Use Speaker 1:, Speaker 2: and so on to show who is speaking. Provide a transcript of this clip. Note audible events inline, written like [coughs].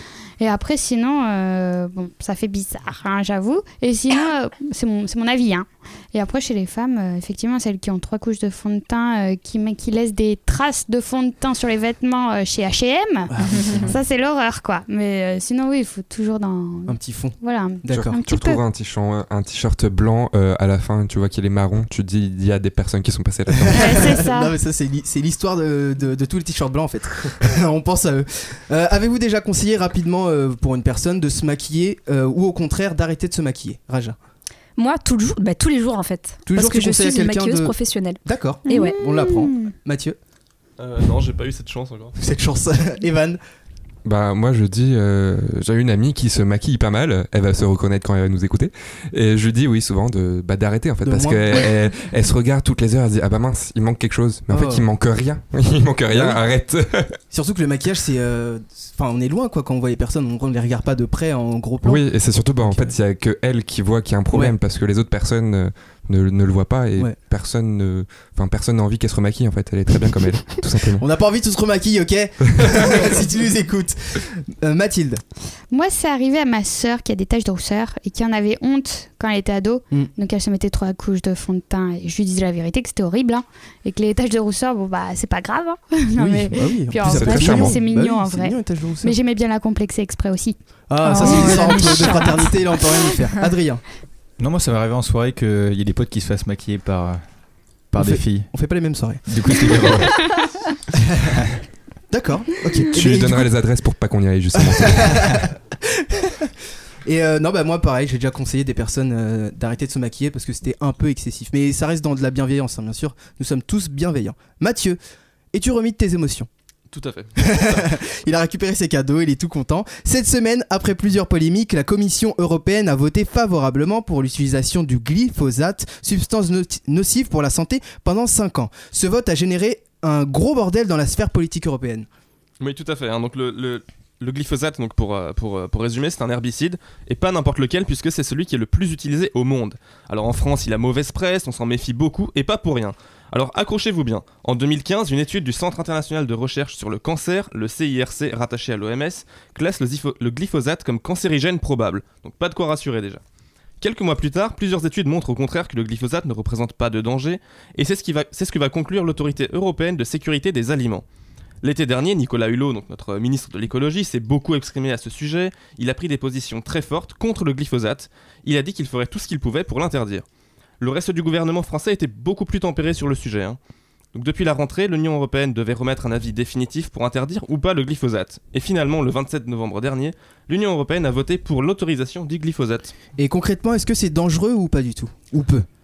Speaker 1: Et après, sinon, euh, bon, ça fait bizarre, hein, j'avoue. Et sinon, [coughs] euh, c'est mon, c'est mon avis. Hein. Et après, chez les femmes, euh, effectivement, celles qui ont trois couches de fond de teint, euh, qui, met- qui laissent des traces de fond de teint sur les vêtements euh, chez H&M, [laughs] ça c'est l'horreur, quoi. Mais euh, sinon, oui, il faut toujours dans...
Speaker 2: Un petit fond.
Speaker 1: Voilà, un-
Speaker 2: D'accord.
Speaker 3: Tu retrouves un t-shirt, un t-shirt blanc euh, à la fin, tu vois qu'il est marron, tu dis il y a des personnes qui sont passées là-dedans. [laughs]
Speaker 1: Ouais, c'est ça.
Speaker 2: Non mais ça c'est l'hi- c'est l'histoire de, de, de tous les t-shirts blancs en fait. [laughs] On pense à eux. Euh, Avez-vous déjà conseillé rapidement euh, pour une personne de se maquiller euh, ou au contraire d'arrêter de se maquiller Raja?
Speaker 4: Moi, tout le jour, bah, tous les jours en fait.
Speaker 2: Tous les
Speaker 4: parce
Speaker 2: jours,
Speaker 4: que
Speaker 2: tu
Speaker 4: je
Speaker 2: conseilles à
Speaker 4: suis une
Speaker 2: quelqu'un
Speaker 4: maquilleuse
Speaker 2: de-
Speaker 4: professionnelle.
Speaker 2: D'accord,
Speaker 4: Et ouais.
Speaker 2: on l'apprend.
Speaker 1: Mmh.
Speaker 2: Mathieu,
Speaker 5: Euh, non, j'ai pas eu cette chance encore.
Speaker 2: cette chance. [laughs] Evan,
Speaker 3: Bah moi je dis, euh, j'ai une amie qui se maquille pas mal, elle va se reconnaître quand elle va nous écouter, et je lui dis oui souvent de bah, d'arrêter en fait,
Speaker 2: De
Speaker 3: parce qu'elle elle, elle se regarde toutes les heures, elle se dit ah bah mince il manque quelque chose, mais en
Speaker 2: Oh.
Speaker 3: fait il manque rien, [laughs] il manque rien,
Speaker 2: oui.
Speaker 3: arrête. [laughs]
Speaker 2: surtout que le maquillage, c'est. euh, Enfin, on est loin quoi quand on voit les personnes, on ne les regarde pas de près en gros plan.
Speaker 3: oui et c'est surtout bah, en
Speaker 2: Donc,
Speaker 3: fait il y a que elle qui voit qu'il y a un problème
Speaker 2: Ouais.
Speaker 3: parce que les autres personnes euh, ne, ne le voient pas et
Speaker 2: Ouais.
Speaker 3: personne ne, enfin personne n'a envie qu'elle se remaquille en fait, elle est très bien comme elle, [laughs] tout simplement.
Speaker 2: On n'a pas envie de se remaquiller, ok [laughs] Si tu nous écoutes. Euh, Mathilde,
Speaker 1: Moi, c'est arrivé à ma sœur qui a des taches de rousseur et qui en avait honte quand elle était ado.
Speaker 2: Mm.
Speaker 1: Donc, elle se mettait trois couches de fond de teint. Et je lui disais la vérité que c'était horrible. hein. Et que les taches de rousseur, bon, bah, c'est pas grave. hein. [laughs] Non,
Speaker 2: oui,
Speaker 1: mais
Speaker 2: bah oui.
Speaker 1: puis
Speaker 2: En
Speaker 3: vrai, c'est
Speaker 2: mignon.
Speaker 1: mignon,
Speaker 2: Bah oui,
Speaker 1: en vrai.
Speaker 2: mignon,
Speaker 1: mais j'aimais bien la complexer exprès aussi.
Speaker 2: Ah, ça
Speaker 1: Oh,
Speaker 2: c'est une entre de fraternité, là on peut rien y faire. Adrien,
Speaker 6: Non, moi ça m'est arrivé en soirée qu'il y ait des potes qui se fassent maquiller par, par
Speaker 2: On
Speaker 6: des
Speaker 2: fait-
Speaker 6: filles.
Speaker 2: on fait pas les mêmes soirées.
Speaker 6: Du coup, drôle. [laughs] [laughs]
Speaker 2: D'accord, ok.
Speaker 3: Tu
Speaker 2: Et
Speaker 3: lui
Speaker 2: du
Speaker 3: donneras
Speaker 2: coup-
Speaker 3: les adresses pour pas qu'on y aille justement. [laughs]
Speaker 2: Et euh, non, bah moi pareil, j'ai déjà conseillé des personnes euh, d'arrêter de se maquiller parce que c'était un peu excessif. Mais ça reste dans de la bienveillance, hein, bien sûr. Nous sommes tous bienveillants. Mathieu, es-tu remis de tes émotions?
Speaker 5: Tout à fait. [laughs]
Speaker 2: Il a récupéré ses cadeaux, il est tout content. Cette semaine, après plusieurs polémiques, la Commission européenne a voté favorablement pour l'utilisation du glyphosate, substance no- nocive pour la santé, pendant 5 ans. Ce vote a généré un gros bordel dans la sphère politique européenne.
Speaker 5: Oui, tout à fait. hein. Donc le, le- le glyphosate, donc pour, euh, pour, euh, pour résumer, c'est un herbicide et pas n'importe lequel puisque c'est celui qui est le plus utilisé au monde. Alors en France, il a mauvaise presse, on s'en méfie beaucoup et pas pour rien. Alors accrochez-vous bien. En 2015, une étude du Centre international de recherche sur le cancer, le CIRC rattaché à l'OMS, classe le, glyphosate comme cancérigène probable. Donc pas de quoi rassurer déjà. Quelques mois plus tard, plusieurs études montrent au contraire que le glyphosate ne représente pas de danger, et c'est ce, que va conclure l'autorité européenne de sécurité des aliments. L'été dernier, Nicolas Hulot, notre ministre de l'écologie, s'est beaucoup exprimé à ce sujet. Il a pris des positions très fortes contre le glyphosate. Il a dit qu'il ferait tout ce qu'il pouvait pour l'interdire. Le reste du gouvernement français était beaucoup plus tempéré sur le sujet. hein. Donc depuis la rentrée, l'Union européenne devait remettre un avis définitif pour interdire ou pas le glyphosate. Et finalement, le 27 novembre dernier, l'Union européenne a voté pour l'autorisation du glyphosate.
Speaker 2: Et concrètement, est-ce que c'est dangereux ou pas du tout? Ou peu?